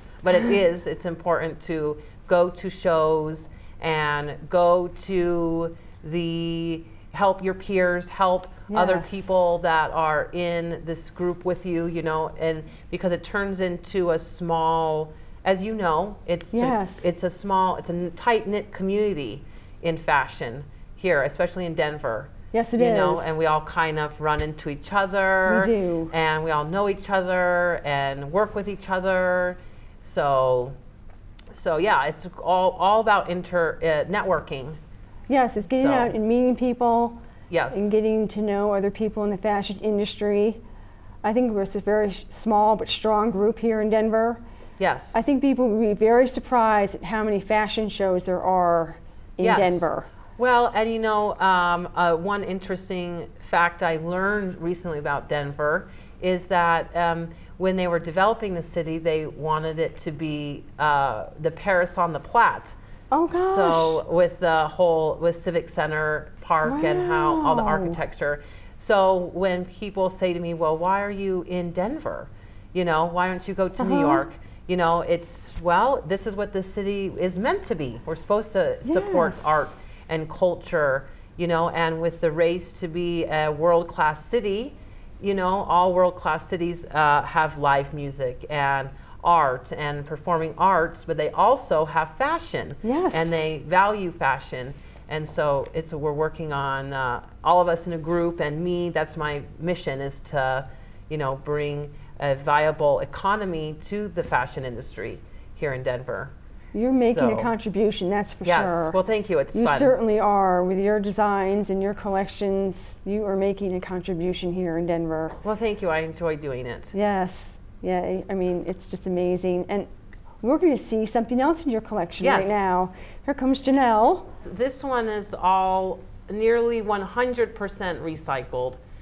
but it is. It's important to go to shows and go to the help your peers, help other people that are in this group with you, you know, and because it turns into a small, as you know, it's Yes. it's a small, it's a tight knit community in fashion here, especially in Denver. Yes, it you know, and we all kind of run into each other. We do. And we all know each other and work with each other. So, so yeah, it's all all about inter uh, networking. Yes, it's getting So- out and meeting people Yes. and getting to know other people in the fashion industry. I think we're a very small but strong group here in Denver. yes. I think people would be very surprised at how many fashion shows there are in Yes. Denver. Well, and you know, um, uh, one interesting fact I learned recently about Denver is that um, when they were developing the city, they wanted it to be uh, the Paris on the Platte. Oh gosh. So with the whole with Civic Center Park and how all the architecture. So when people say to me, well, why are you in Denver? You know, why don't you go to New Uh-huh. York? You know, it's, well, this is what the city is meant to be. We're supposed to support art and culture, you know, and with the race to be a world class city, you know, all world class cities uh, have live music and art and performing arts, but they also have fashion. Yes. And they value fashion. And so it's we're working on uh, all of us in a group, and me. That's my mission is to, you know, bring a viable economy to the fashion industry here in Denver. You're making a contribution, that's for Yes. sure. Well, thank you. It's you fun. certainly are. With your designs and your collections, you are making a contribution here in Denver. well, thank you. I enjoy doing it. Yes. Yeah, I- I mean, it's just amazing. And we're going to see something else in your collection Yes. right now. Here comes Janelle. So This one is all nearly 100% recycled.